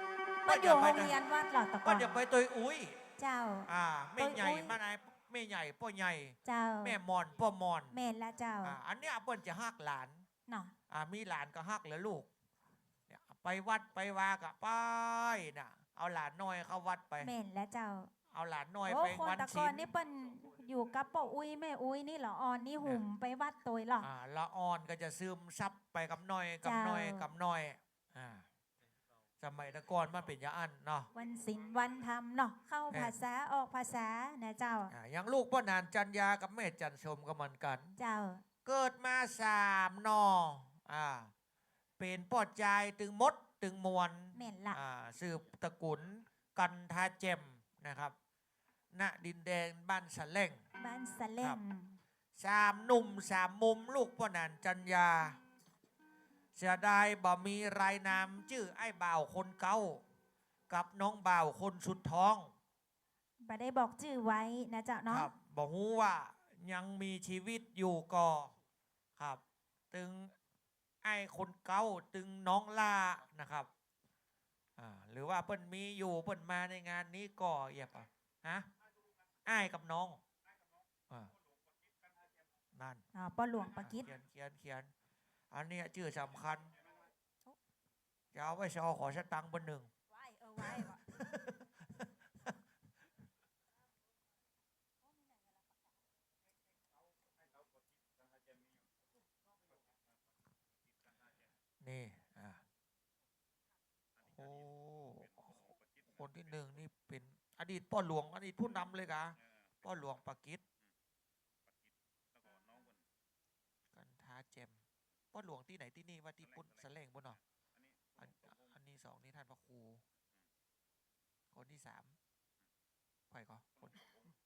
มาอยู่โรงเรียนวัดเหรอตะกก็อนจะไปตัวอุ้ย เจ้า อ่าไม่ใหญ่ตัวอุ้ยมาไหนแม่ใหญ่พ่อใหญ่ เจ้า แม่มอนพ่อมอน แม่นละเจ้าอ่าอันเนี้ยเปิ้นจะฮักหลานเนาะอ่า มีหลานก็ฮักแล้วลูกเนี่ยไปวัดไปวากะไปน่ะเอาหลานน้อยเข้าวัดไปแม่นละเจ้า เอาหลานน้อยโอ้ไปคนวันแตะกศีอนลนี่เปิ้นอยู่กับป้าอุ้ยแม่อุ้ยนี่เหรอออนนี่หุ่มไปวัดตัวเหรออ่าละอ่อนก็จะซึมซับไปกับน้อยกับเจ้าน้อยกับน้อยอ่าสมัยแตะก่อนมันเป็นอยางอันเนาะวันศิลวันธรรมเนาะเข้าแม่นภาษาออกภาษานะเจ้าอ่าอย่างลูกพ่อนานจันยากับแม่จันชมก็เหมือนกัน เจ้า เกิดมาสามนอ อ่าเป็นปอดใจายตึงมดตึงมวลแม่นละอ่าสืบตระกุลกันทาเจมนะครับ ณดินแดนบ้านสะเล่ง บ้านสะเลครังบ สามหนุ่มสามมุมลูกพ่อนันจันยาเสียดายบ่มีรายนามชื่อไอ้บ่าวคนเก้ากับน้องบ่าวคนสุดท้องบ่ได้บอกชื่อไว้นะเจ้าคเนาะรับบอกฮู้ว่ายังมีชีวิตอยู่ก่อครับ ตึง ไอ้คนเก้าตึงน้องล่านะครับอ่าหรือว่าเปิ้นมีอยู่เปิ้นมาในงานนี้ก็อย่าปะฮะไอ้กับน้องอ่านั่นอ๋อป้าหลวงปากิจเขียนเขียนเขียนอันเนี้ยชื่อสำคัญจะเอาไว้ชอขอสตังค์บนหนึ่งไว้เออไว้ นี่อะโอ้ คนที่หนึ่งนี่เป็นอดีตพ่อหลวงอดีตผู้นำเลยกะพ่อหลวงปากิจกันท้าเจมพ่อหลวงที่ไหนที่นี่ว่าที่ปุ่นสะเลงบนเนาะอันอันนี้สองนี่ท่านพระครู คนที่สามใครก็คน